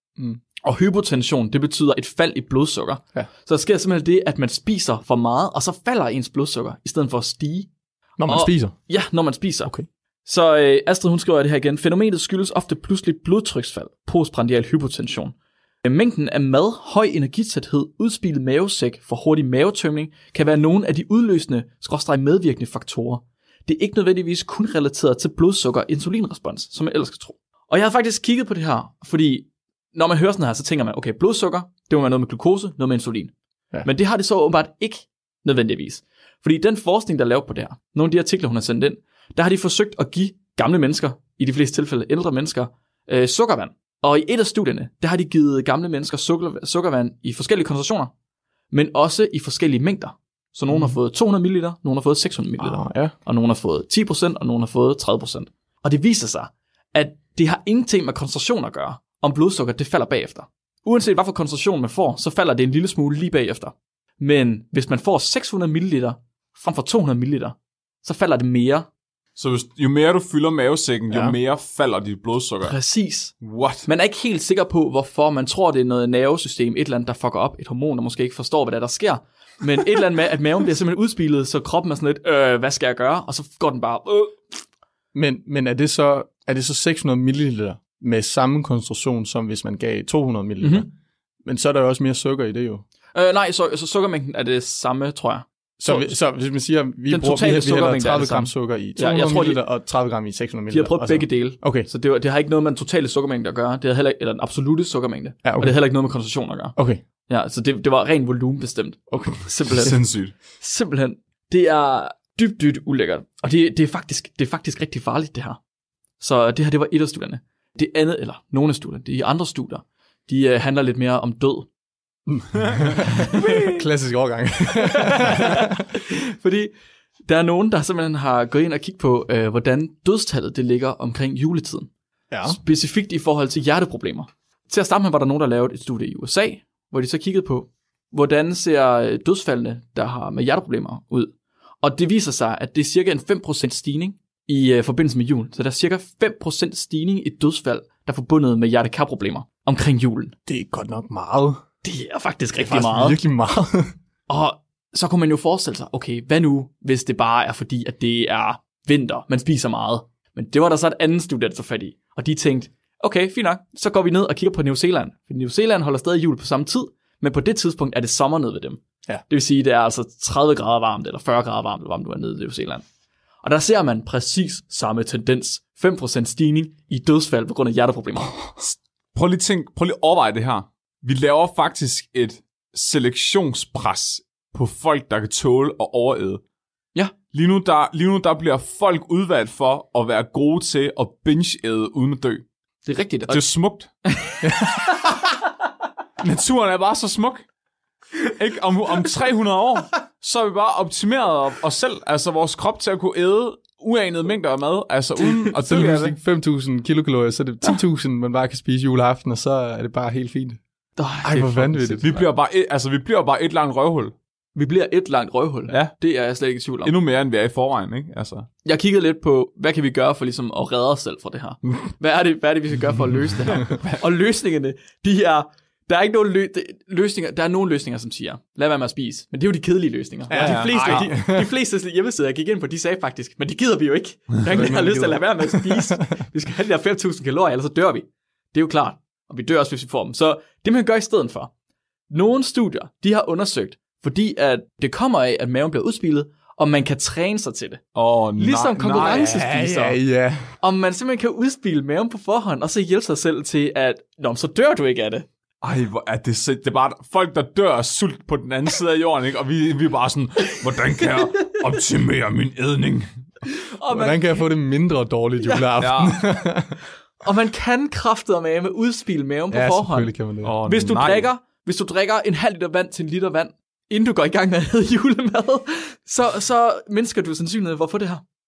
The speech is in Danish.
Mm. Og hypotension, det betyder et fald i blodsukker. Ja. Så der sker simpelthen det, at man spiser for meget, og så falder ens blodsukker, i stedet for at stige. Når man Og- spiser. Ja, når man spiser. Okay. Så øh, Astrid, hun skriver det her igen. Fænomenet skyldes ofte pludselig blodtryksfald, postprandial hypotension. Øh, Mængden af mad, høj energitæthed, udspilet mavesæk for hurtig mavetømning kan være nogle af de udløsende, skråstreg medvirkende faktorer. Det er ikke nødvendigvis kun relateret til blodsukker og insulinrespons, som jeg ellers kan tro. Og jeg har faktisk kigget på det her, fordi når man hører sådan her, så tænker man, okay, blodsukker, det må være noget med glukose, noget med insulin. Ja. Men det har det så åbenbart ikke nødvendigvis. Fordi den forskning, der er lavet på det her, nogle af de artikler, hun har sendt ind, der har de forsøgt at give gamle mennesker, i de fleste tilfælde ældre mennesker, øh, sukkervand. Og i et af studierne, der har de givet gamle mennesker sukker, sukkervand i forskellige koncentrationer, men også i forskellige mængder. Så nogen har fået 200 ml, nogen har fået 600 ml Ah, ja. og nogen har fået 10%, og nogen har fået 30%. Og det viser sig, at det har ingenting med koncentration at gøre, om blodsukker det falder bagefter. Uanset hvad for koncentration man får, så falder det en lille smule lige bagefter. Men hvis man får 600 ml frem for 200 ml, så falder det mere Så hvis, jo mere du fylder mavesækken, jo Ja. mere falder dit blodsukker. præcis. What? Man er ikke helt sikker på, hvorfor man tror, det er noget nervesystem, et eller andet, der fucker op, et hormon, der måske ikke forstår, hvad der, er, der sker. Men et eller andet med, at maven bliver simpelthen udspilet, så kroppen er sådan lidt, øh, hvad skal jeg gøre? Og så går den bare, øh, Men, men er, det så, er det så 600 ml med samme koncentration, som hvis man gav 200 ml? Mhm. Mm-hmm. Men så er der jo også mere sukker i det jo. øh nej, så, så sukkermængden er det samme, tror jeg. Så, vi, så hvis man siger, vi Den bruger vi, totale hælder- vi hælder sukkermængde er 30 det gram samme. sukker i Ja, 200 jeg ja, tror, ml og 30 gram i 600 ml. De har prøvet og så- begge dele. Okay, Så det, var- det har ikke noget med den totale sukkermængde at gøre. Det havde heller, eller den absolute sukkermængde. Ja, okay. Og det havde heller ikke noget med koncentration at gøre. okay. Ja, så det, det var ren volumen bestemt. okay. Simpelthen. Sindssygt. Simpelthen. Det er dybt, dybt ulækkert. Og det, det, er faktisk, det er faktisk rigtig farligt, det her. Så det her, det var et af studierne. Det andet, eller nogle af studierne, de andre studier, de øh, handler lidt mere om død. Klassisk overgang. Fordi der er nogen, der simpelthen har gået ind og kigget på, øh, hvordan dødstallet det ligger omkring juletiden. ja. specifikt i forhold til hjerteproblemer. Til at starte med var der nogen, der lavede et studie i USA, hvor de så kiggede på, hvordan ser øh, dødsfaldene, der har med hjerteproblemer ud. Og det viser sig, at det er cirka en 5% stigning i øh, forbindelse med jul. Så der er cirka 5% stigning i dødsfald, der er forbundet med hjertekarproblemer omkring julen. Det er godt nok meget. Det er faktisk rigtig Faktisk meget. Virkelig meget. Og så kunne man jo forestille sig, okay, hvad nu, hvis det bare er fordi, at det er vinter, man spiser meget. Men det var der så et andet studie, der tog fat i, og de tænkte, okay, fint nok, så går vi ned og kigger på New Zealand. For New Zealand holder stadig jul på samme tid, men på det tidspunkt er det sommer nede ved dem. Ja. Det vil sige, det er altså 30 grader varmt, eller 40 grader varmt, eller varmt du er nede i New Zealand. Og der ser man præcis samme tendens. 5% stigning i dødsfald på grund af hjerteproblemer. Prøv lige tænk, prøv lige at overveje det her. Vi laver faktisk et selektionspres på folk, der kan tåle at overæde. Ja. Lige nu, der, lige nu, der bliver folk udvalgt for at være gode til at binge-æde uden at dø. Det er rigtigt. Og Det er smukt. Naturen er bare så smuk. Ikke? Om, om 300 år, så er vi bare optimeret op- os selv, altså vores krop til at kunne æde uanede mængder af mad, altså uden at Så er det dø af pludselig det. 5.000 kilokalorier, så er det 10.000, man bare kan spise juleaften, og så er det bare helt fint. Ej, hvor vanvittigt. Vi bliver bare et, altså, vi bliver bare et langt røvhul. Vi bliver et langt røvhul. Ja. Det er jeg slet ikke i tvivl om. Endnu mere, end vi er i forvejen, ikke? Altså, Jeg kiggede lidt på, hvad kan vi gøre for ligesom at redde os selv fra det her? Hvad er det, hvad er det vi skal gøre for at løse det her? Og løsningerne, de er... Der er ikke nogen lø- de- løsninger. Der er nogle løsninger, som siger, lad være med at spise. Men det er jo de kedelige løsninger. Ja, Ja, ja. de, fleste, Ej. de, de, fleste hjemmesider, jeg gik ind på, de sagde faktisk, men det gider vi jo ikke. Der er ingen, der har lyst til at lade være med at spise. Vi skal have de der 5.000 kalorier, ellers så dør vi. Det er jo klart. Og vi dør også, hvis vi får dem. Så det, man gør i stedet for, nogle studier, de har undersøgt, fordi at det kommer af, at maven bliver udspilet, og man kan træne sig til det. åh, nej, Ligesom nej. konkurrencespisere. Ja, ja. Om man simpelthen kan udspille maven på forhånd, og så hjælpe sig selv til, at Nå, men så dør du ikke af det. Ej, hvor er det sind... Det er bare folk, der dør af sult på den anden side af jorden, ikke? Og vi, vi er bare sådan, hvordan kan jeg optimere min ædning? Og man, Hvordan kan jeg få det mindre dårligt juleaften? Ja. og man kan kræfte med med udspille maven på ja forhånd. selvfølgelig kan man det. Åh, Hvis du, nej. drikker, hvis du drikker en halv liter vand til en liter vand, inden du går i gang med at æde julemad, så, så mindsker du sandsynligheden for at få det her.